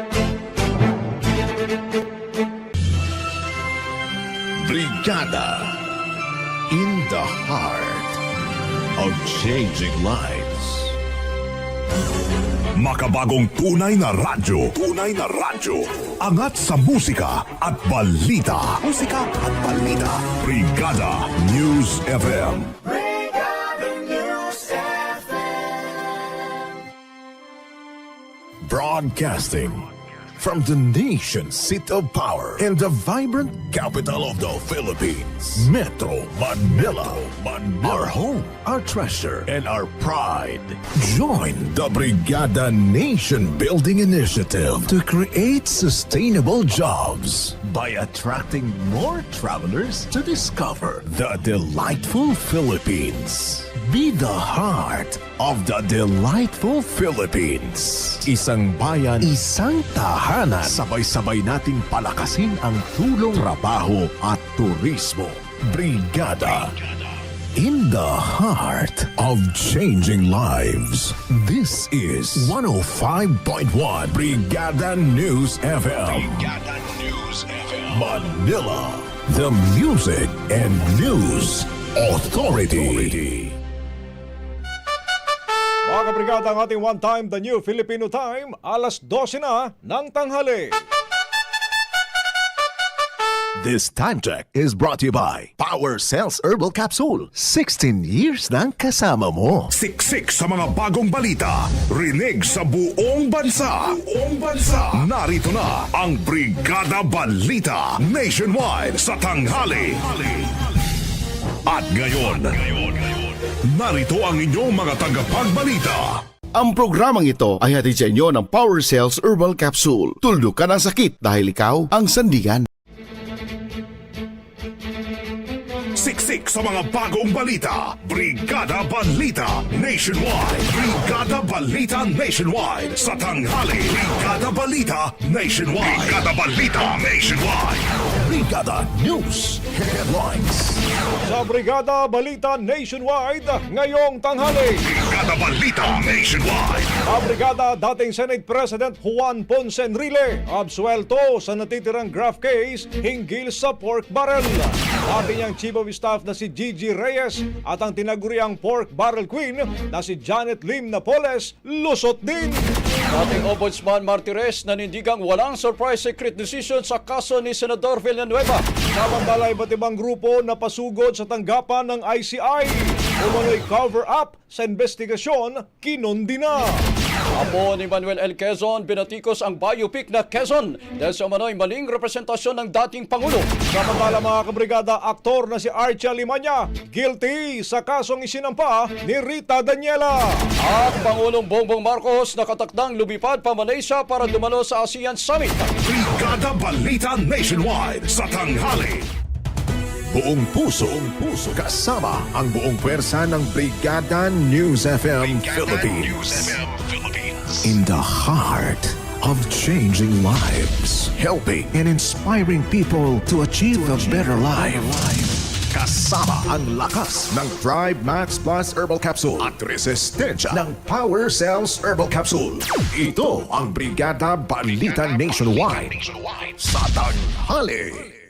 in the heart of changing lives. Makabagong tunay na radyo. Tunay na radyo. Angat sa musika at balita. Musika at balita. Brigada News FM. Broadcasting from the nation's seat of power and the vibrant capital of the Philippines, Metro Manila. Manila. Our home, our treasure, and our pride. Join the Brigada Nation Building Initiative to create sustainable jobs by attracting more travelers to discover the delightful Philippines. Be the heart of the delightful Philippines. Isang bayan, isang tahanan. Sabay-sabay nating palakasin ang tulong, trabaho at turismo. Brigada. In the heart of changing lives. This is 105.1 Brigada News FM. Brigada News FM. Manila, the music and news authority. Mga kabrigada ang ating one time, the new Filipino time, alas 12 na ng tanghali. This time check is brought to you by Power Cells Herbal Capsule. 16 years ng kasama mo. Siksik sa mga bagong balita. Rinig sa buong bansa. Buong bansa. Narito na ang Brigada Balita Nationwide sa tanghali. At ngayon, narito ang inyong mga tagapagbalita. Ang programang ito ay hatid sa inyo ng Power Cells Herbal Capsule. Tuldok ka ng sakit dahil ikaw ang sandigan. Siksik sa mga bagong balita. Brigada Balita Nationwide. Brigada Balita Nationwide. Sa tanghali. Brigada Balita Nationwide. Brigada Balita Nationwide. Brigada News Headlines. Sa Brigada Balita Nationwide, ngayong tanghali. Brigada Balita Nationwide. Ang brigada dating Senate President Juan Ponce Enrile absuelto sa natitirang graft case hinggil sa pork barrel. Dati niyang Chief of Staff na si Gigi Reyes at ang tinaguriang pork barrel queen na si Janet Lim Napoles lusot din. Dating Ombudsman Martires nanindigang walang surprise secret decision sa kaso ni Senador Villanueva. Samantala iba't ibang grupo na pasugod sa tanggapan ng ICI. Umano'y cover-up sa investigasyon, kinundi na. Apo ni Manuel L. Quezon, binatikos ang biopic na Quezon dahil sa umano'y maling representasyon ng dating Pangulo. Samantala mga kabrigada, aktor na si Archie Alimanya, guilty sa kasong isinampa ni Rita Daniela. At Pangulong Bongbong Marcos nakatakdang lumipad pa Malaysia para dumalo sa ASEAN Summit. Brigada Balita Nationwide. Sa tanghali. Buong puso, buong puso, kasama ang buong pwersa ng Brigada News FM Philippines. In the heart of changing lives, helping and inspiring people to achieve a better life. Kasama ang lakas ng Thrive Max Plus Herbal Capsule at resistensya ng Power Cells Herbal Capsule. Ito ang Brigada Balita Nationwide sa tanghali.